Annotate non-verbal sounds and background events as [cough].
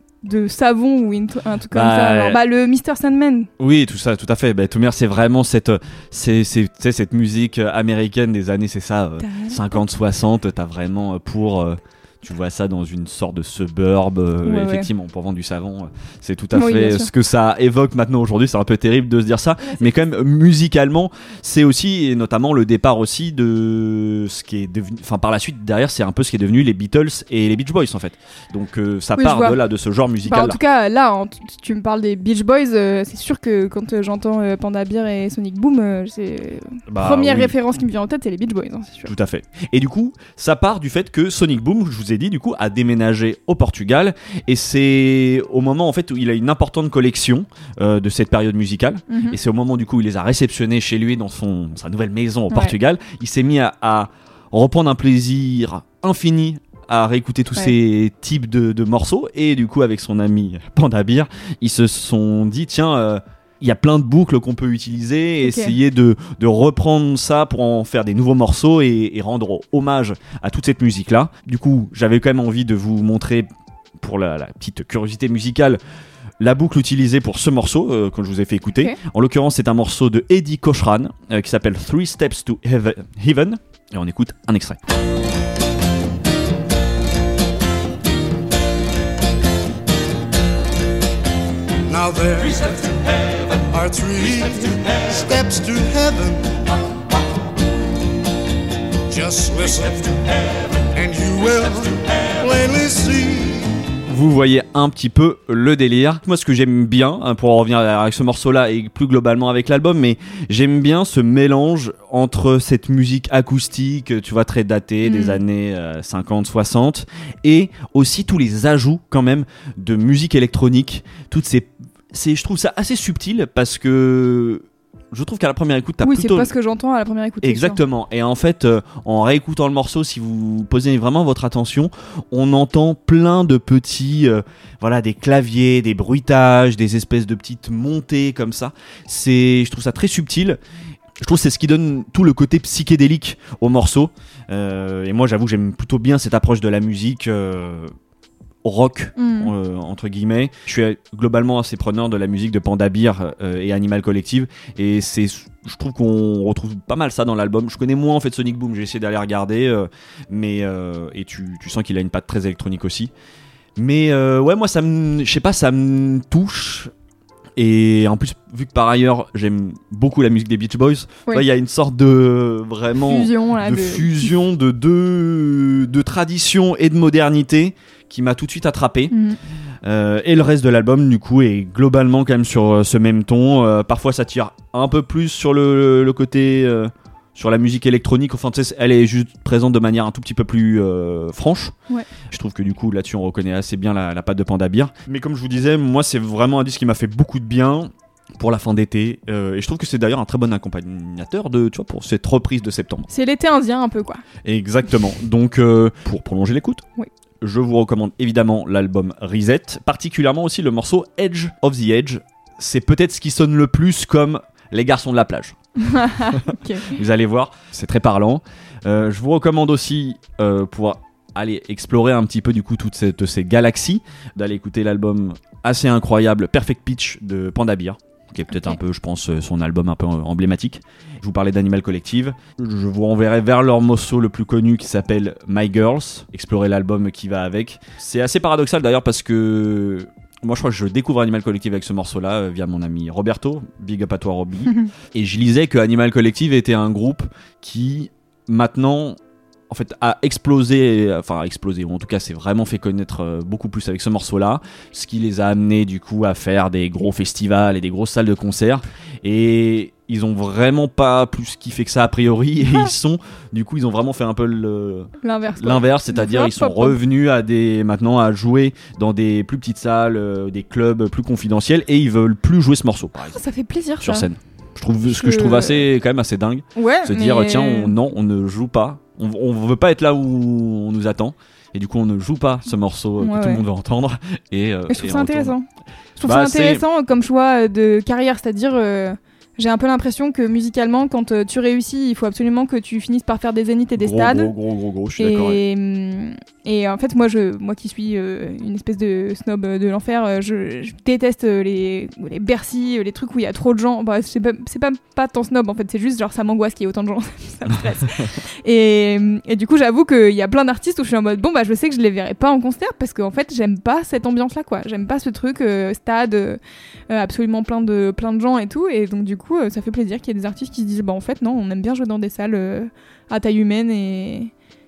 de savon ou une- un truc comme Bah, ça. euh, Alors, bah, le Mr. Sandman. Oui, tout ça, tout à fait. Bah, Toumer, c'est vraiment cette, c'est, c'est, cette musique euh, américaine des années, c'est ça, euh, 50-60. T'as vraiment euh, pour. euh, tu vois ça dans une sorte de suburb, euh, Ouais, ouais. effectivement, pour vendre du savon. euh, C'est tout à Oui, fait ce que ça évoque maintenant aujourd'hui. C'est un peu terrible de se dire ça. mais quand même, musicalement, c'est aussi, et notamment le départ aussi de ce qui est devenu. Enfin, par la suite, derrière, c'est un peu ce qui est devenu les Beatles et les Beach Boys, en fait. Donc, euh, ça Oui, part de là, de ce genre Bah, musical. en tout cas, là, en- tu- me parles des Beach Boys, euh, c'est sûr que quand j'entends Panda Bear et Sonic Boom, c'est Bah, première oui. référence qui me vient en tête, c'est les Beach Boys, hein, sûr. Tout à fait. Et du coup, ça part du fait que Sonic Boom, je vous ai dit, du coup, a déménagé au Portugal. Et c'est au moment, en fait, où il a une importante collection euh, de cette période musicale. Mhm. Et c'est au moment, du coup, où il les a réceptionnés chez lui dans son, sa nouvelle maison au Ouais. Portugal. Il s'est mis à, à reprendre un plaisir infini à réécouter tous Ouais. ces types de, de morceaux. Et du coup, avec son ami Panda Beer, ils se sont dit, tiens, euh, il y a plein de boucles qu'on peut utiliser et essayer de, de reprendre ça pour en faire des nouveaux morceaux et, et rendre hommage à toute cette musique-là. Du coup, j'avais quand même envie de vous montrer, pour la, la petite curiosité musicale, la boucle utilisée pour ce morceau euh, que je vous ai fait écouter. En l'occurrence, c'est un morceau de Eddie Cochran euh, qui s'appelle Three Steps to Heaven. Heaven. Et on écoute un extrait. Now there are three steps to heaven. Just listen, and you will plainly see. Vous voyez un petit peu le délire. Moi, ce que j'aime bien, hein, pour en revenir avec ce morceau-là et plus globalement avec l'album, mais j'aime bien ce mélange entre cette musique acoustique, tu vois, très datée des Mm. années euh, 50-60, et aussi tous les ajouts quand même de musique électronique. Toutes ces, c'est, je trouve ça assez subtil parce que je trouve qu'à la première écoute, t'as Oui, c'est pas ce que j'entends à la première écoute. Exactement. Et en fait, euh, en réécoutant le morceau, si vous posez vraiment votre attention, on entend plein de petits, euh, voilà, des claviers, des bruitages, des espèces de petites montées comme ça. C'est, je trouve ça très subtil. Je trouve que c'est ce qui donne tout le côté psychédélique au morceau. Euh, et moi, j'avoue, j'aime plutôt bien cette approche de la musique. Rock Mm. euh, entre guillemets. Je suis globalement assez preneur de la musique de Panda Beer euh, et Animal Collective et c'est je trouve qu'on retrouve pas mal ça dans l'album. Je connais moins en fait Sonic Boom, j'ai essayé d'aller regarder euh, mais et tu, tu sens qu'il a une patte très électronique aussi. Mais ouais, moi ça me je sais pas, ça me touche et en plus vu que par ailleurs, j'aime beaucoup la musique des Beach Boys, Oui. il y a une sorte de vraiment Fusion, là, de, de- fusion de deux de tradition et de modernité qui m'a tout de suite attrapé. Mm. Euh, et le reste de l'album, du coup, est globalement quand même sur euh, ce même ton. Euh, parfois, ça tire un peu plus sur le, le côté. Sur la musique électronique, enfin, elle est juste présente de manière un tout petit peu plus euh, franche. Ouais. Je trouve que du coup, là-dessus, on reconnaît assez bien la, la patte de Panda Beer. Mais comme je vous disais, moi, c'est vraiment un disque qui m'a fait beaucoup de bien pour la fin d'été. Euh, et je trouve que c'est d'ailleurs un très bon accompagnateur de, tu vois, pour cette reprise de septembre. C'est l'été indien un peu quoi. Exactement. Donc, euh, pour prolonger l'écoute, Oui. je vous recommande évidemment l'album Reset, particulièrement aussi le morceau Edge of the Edge. C'est peut-être ce qui sonne le plus comme Les garçons de la plage. [laughs] Vous allez voir, c'est très parlant. Euh, je vous recommande aussi euh, pour aller explorer un petit peu du coup toutes ces, toutes ces galaxies, d'aller écouter l'album assez incroyable Perfect Pitch de Panda Beer, qui est peut-être un peu, je pense, euh, son album un peu emblématique. Je vous parlais d'Animal Collective. Je vous renverrai vers leur morceau le plus connu qui s'appelle My Girls. Explorer l'album qui va avec. C'est assez paradoxal d'ailleurs parce que moi je crois que je découvre Animal Collective avec ce morceau-là euh, via mon ami Roberto. Big up à toi Robbie. [laughs] Et je lisais que Animal Collective était un groupe qui maintenant en fait a explosé enfin a explosé ou en tout cas s'est vraiment fait connaître euh, beaucoup plus avec ce morceau là ce qui les a amenés du coup à faire des gros festivals et des grosses salles de concert. Et ils ont vraiment pas plus kiffé que ça a priori. Et [laughs] ils sont du coup ils ont vraiment fait un peu le L'inverse. l'inverse c'est-à-dire ils sont revenus à des maintenant à jouer dans des plus petites salles euh, des clubs plus confidentiels. Et ils veulent plus jouer ce morceau par exemple. Ça fait plaisir sur ça. scène. Je trouve ce que je Je- trouve assez quand même assez dingue. Ouais. se dire mais- tiens on- non on ne joue pas on, on veut pas être là où on nous attend et du coup on ne joue pas ce morceau euh, que Ouais, tout le monde va entendre et, euh, Et je trouve et ça intéressant. Je trouve Bah, ça intéressant comme choix euh, de carrière, c'est-à-dire euh, j'ai un peu l'impression que musicalement, quand euh, tu réussis, il faut absolument que tu finisses par faire des zéniths et des gros, stades. gros gros gros gros je suis d'accord. Et, hum, et en fait, moi, je, moi qui suis euh, une espèce de snob euh, de l'enfer, euh, je, je déteste les, les Bercy, les trucs où il y a trop de gens. Bah, c'est pas, pas, pas tant snob en fait, c'est juste genre ça m'angoisse qu'il y ait autant de gens, [laughs] ça me stresse. [laughs] et, et du coup, j'avoue qu'il y a plein d'artistes où je suis en mode bon, bah je sais que je les verrai pas en concert parce qu'en fait, j'aime pas cette ambiance là quoi. J'aime pas ce truc euh, stade, euh, absolument plein de, plein de gens et tout. Et donc, du coup, ça fait plaisir qu'il y ait des artistes qui se disent bah en fait, non, on aime bien jouer dans des salles à taille humaine et